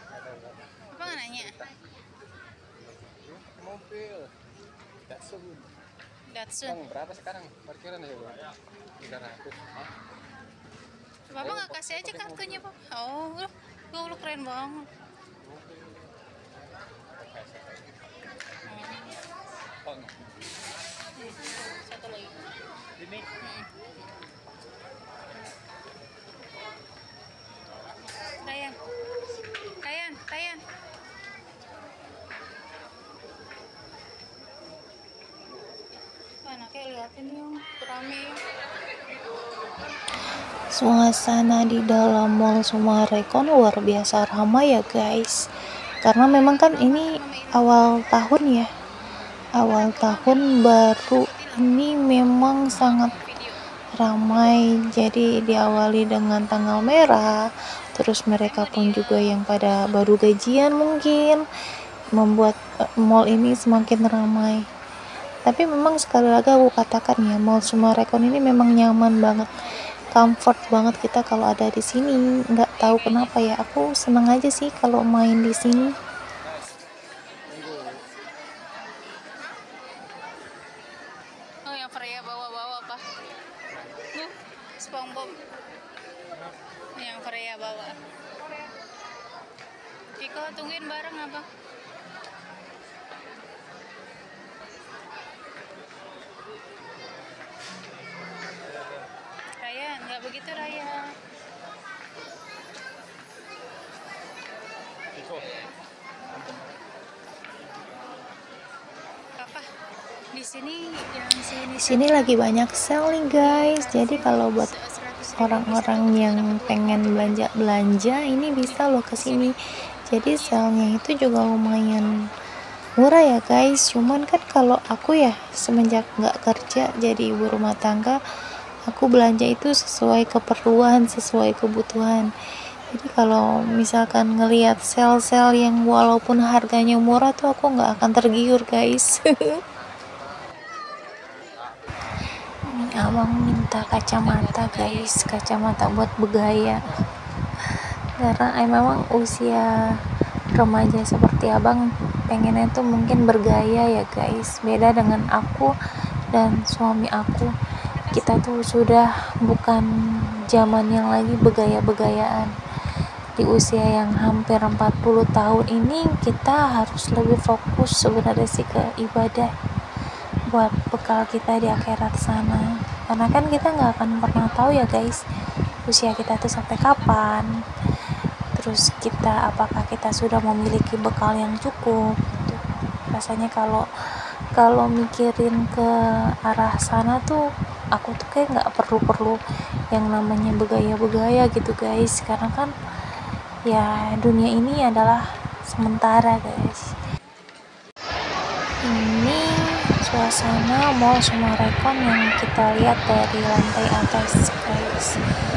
Apa nggak nanya? Mobil. Datsun. Datsun. Bang, berapa sekarang parkiran ya, Bang? 300. Hah? Bapak nggak kasih aja kartunya, Pak? Oh, lu, lu keren banget. Oh. Satu lagi. Ini. Hmm. Suasana di dalam Mall Sumarekon luar biasa ramai ya guys. Karena memang kan ini awal tahun ya. Awal tahun baru ini memang sangat ramai. Jadi diawali dengan tanggal merah. Terus mereka pun juga yang pada baru gajian mungkin membuat eh, mall ini semakin ramai tapi memang sekali lagi aku katakan ya mall Sumarekon ini memang nyaman banget. Comfort banget kita kalau ada di sini. Nggak tahu kenapa ya aku seneng aja sih kalau main di sini. Oh yang Freya bawa-bawa apa tuh SpongeBob. Yang Freya bawa. Tungguin bareng apa begitu Raya. Papa di sini yang sini sini lagi banyak nih guys. Jadi kalau buat orang-orang yang pengen belanja belanja ini bisa loh ke sini. Jadi selnya itu juga lumayan murah ya guys. Cuman kan kalau aku ya semenjak nggak kerja jadi ibu rumah tangga aku belanja itu sesuai keperluan sesuai kebutuhan. Jadi kalau misalkan ngelihat sel-sel yang walaupun harganya murah tuh aku nggak akan tergiur guys. Ini abang minta kacamata guys. Kacamata buat begaya karena eh, memang usia remaja seperti abang pengennya tuh mungkin bergaya ya guys. Beda dengan aku dan suami aku kita tuh sudah bukan zaman yang lagi begaya-begayaan di usia yang hampir 40 tahun ini kita harus lebih fokus sebenarnya sih ke ibadah buat bekal kita di akhirat sana. Karena kan kita nggak akan pernah tahu ya guys usia kita tuh sampai kapan. Terus kita apakah kita sudah memiliki bekal yang cukup gitu. rasanya kalau kalau mikirin ke arah sana tuh aku tuh kayak nggak perlu-perlu yang namanya begaya-begaya gitu guys. Karena kan ya dunia ini adalah sementara guys. Ini suasana mall Sumarekon yang kita lihat dari lantai atas guys.